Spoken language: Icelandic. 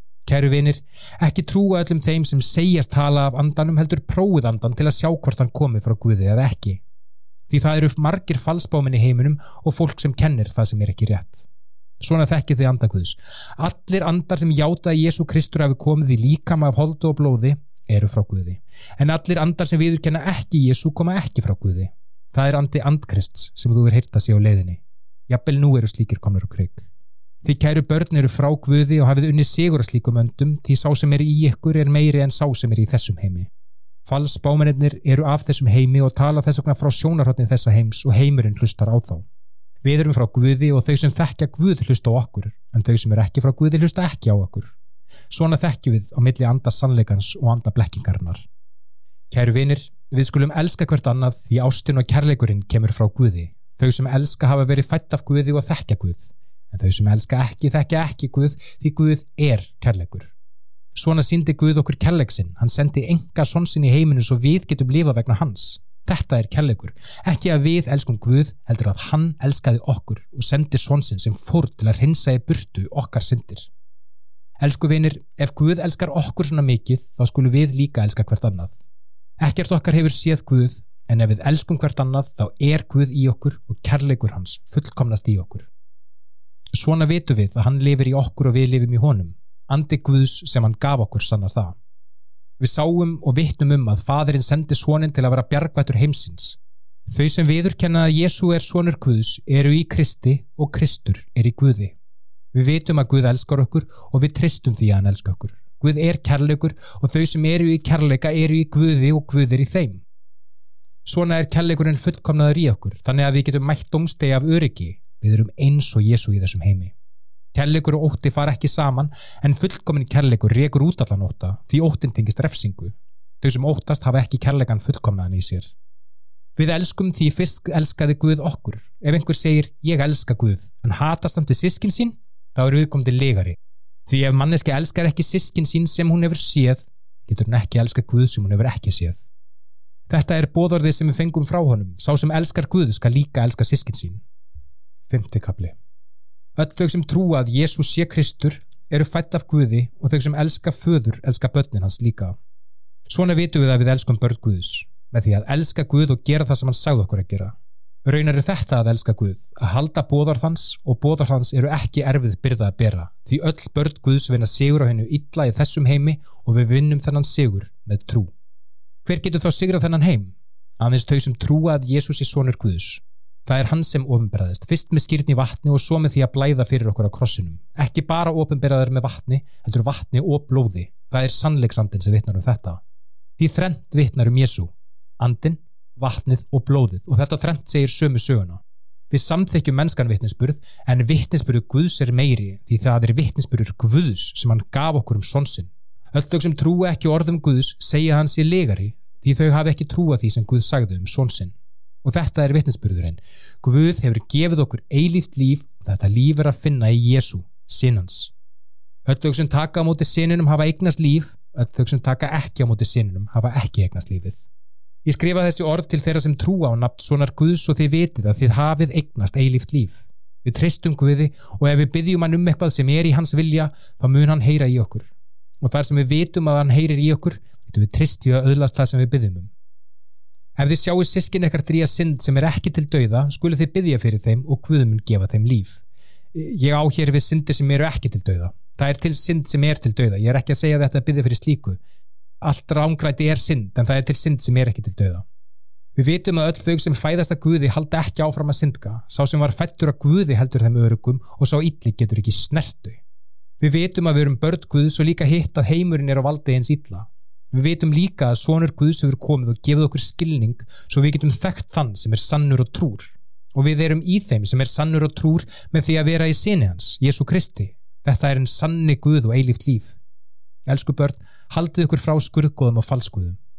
Kæru vinir, ekki trúa öllum þeim sem segjast hala af andanum heldur prófið andan til að sjá hvort hann komi frá Guði eða ekki. Því það eru margir falsbáminn í heiminum og fólk sem kennir það sem er ekki rétt. Svona þekkir þið andakvöðus. Allir andar sem játa að Jésu Kristur hafi komið í líkama af holdu og blóði eru frá Guði. En allir andar sem viðurkenna ekki Jésu koma ekki frá Guði. Það er andi andkrists sem þú verður heyrta sig á leiðinni. Jafnvel nú eru slíkir komnir á kreik. Því kæru börn eru frá Guði og hafið unni sigur að slíkum öndum því sá sem er í ykkur er meiri en sá sem er í þessum heimi. Falsbámennir eru af þessum heimi og tala þess vegna frá sjónarhóttin þessa heims og heimurinn hlustar á þá. Við erum frá Guði og þau sem þekkja Guð hlusta á okkur en þau sem er ekki frá Guði hlusta ekki á okkur. Svona þekkju við á milli anda sannleikans og anda blekkingarinnar. Kæru vinir, við skulum elska hvert annað því ástin og kærleikurinn kemur frá Guði. Þau sem elska hafa verið fætt af Guði og þekkja Guð en þau sem elska ekki þekkja ekki Guð því Guð er kærleikur. Svona síndi Guð okkur kærleiksinn, hann sendi enga sonsin í heiminu svo við getum lifa vegna hans. Þetta er kærleikur, ekki að við elskum Guð heldur að hann elskaði okkur og sendi sonsin sem fór til að rinsa í burtu okkar syndir. Elsku vinir, ef Guð elskar okkur svona mikið þá skulum við líka elska hvert annað. Ekkert okkar hefur séð Guð en ef við elskum hvert annað þá er Guð í okkur og kærleikur hans fullkomnast í okkur. Svona vitum við að hann lifir í okkur og við lifum í honum. Andi Guðs sem hann gaf okkur sannar það. Við sáum og vitnum um að fadurinn sendi svonin til að vera bjargvættur heimsins. Þau sem viðurkenna að Jésu er svonur Guðs eru í Kristi og Kristur er í Guði. Við vitum að Guð elskar okkur og við tristum því að hann elskar okkur. Guð er kærleikur og þau sem eru í kærleika eru í Guði og Guð er í þeim. Svona er kærleikurinn fullkomnaður í okkur þannig að við getum mætt domstegi af öryggi Við erum eins og Jésu í þessum heimi. Kærleikur og ótti fara ekki saman en fullkomin kærleikur rekur út allan óta því óttin tengist refsingu. Þau sem óttast hafa ekki kærleikan fullkomnaðan í sér. Við elskum því fyrst elskaði Guð okkur. Ef einhver segir ég elska Guð en hatast hann til sískin sín, þá er viðkomandi legari. Því ef manneski elskar ekki sískin sín sem hún hefur séð, getur hann ekki elska Guð sem hún hefur ekki séð. Þetta er bóðorðið sem við fengum frá honum. Sá sem elskar Guð skal líka elska sískin sín. Fymtikabli Öll þau sem trúa að Jésús sé Kristur eru fætt af Guði og þau sem elska föður elska börnin hans líka. Svona vitum við að við elskum börn Guðs með því að elska Guð og gera það sem hann sagði okkur að gera. Raunar er þetta að elska Guð, að halda bóðarþans og bóðarþans eru ekki erfið byrða að bera, því öll börn Guðs vinna sigur á hennu illa í þessum heimi og við vinnum þennan sigur með trú. Hver getur þá sigrað þennan heim? Aðeins þau sem trúa að Jésús er sonur Guðs. Það er hann sem ofinberaðist, fyrst með skýrni vatni og svo með því að blæða fyrir okkur á krossinum. Ekki bara ofinberaður með vatni, heldur vatni og blóði. Það er sannleiksandin sem vittnar um þetta. Því þrent vittnar um Jésú, andin vatnið og blóðið og þetta þremt segir sömu söguna. Við samþykjum mennskan vittnesburð en vittnesburðu Guðs er meiri því það er vittnesburður Guðs sem hann gaf okkur um sonsin. Öll þau sem trúi ekki orðum Guðs segja hans í legari því þau hafi ekki trúa því sem Guð sagði um sonsin. Og þetta er vittnesburðurinn. Guð hefur gefið okkur eilíft líf og þetta líf er að finna í Jésu, sinnans. Öll þau sem taka á móti sinnunum hafa eignast líf, öll þau sem taka ekki á móti sinnunum hafa ekki eignast lífið. Ég skrifa þessi orð til þeirra sem trúa á nafn svonar Guðs og þið vitið að þið hafið eignast eilíft líf. Við tristum Guði og ef við byggjum hann um eitthvað sem er í hans vilja, þá mun hann heyra í okkur. Og þar sem við vitum að hann heyrir í okkur, við tristið að öðlast það sem við byggjum um. Ef þið sjáu sískin ekkert dríja synd sem er ekki til dauða, skulu þið byggja fyrir þeim og Guðum mun gefa þeim líf. Ég á hér við syndir sem eru ekki til dauða. Það er til synd sem er til dauða. Ég er ekki að segja þetta að byggja fyrir slíku allt rángræti er synd en það er til synd sem er ekki til döða. Við vitum að öll þau sem fæðast að Guði halda ekki áfram að syndga, sá sem var fættur að Guði heldur þeim örugum og sá ylli getur ekki snertu. Við vitum að við erum börn Guðs og líka hitt að heimurinn er á valdi eins illa. Við vitum líka að sonur Guðs hefur komið og gefið okkur skilning svo við getum þekkt þann sem er sannur og trúr. Og við erum í þeim sem er sannur og trúr með því að vera í sinni hans, Jésu Kristi. Þetta er en sanni Guð og eilíft líf. Elsku börn, haldið ykkur frá skurðgóðum og falskuðum.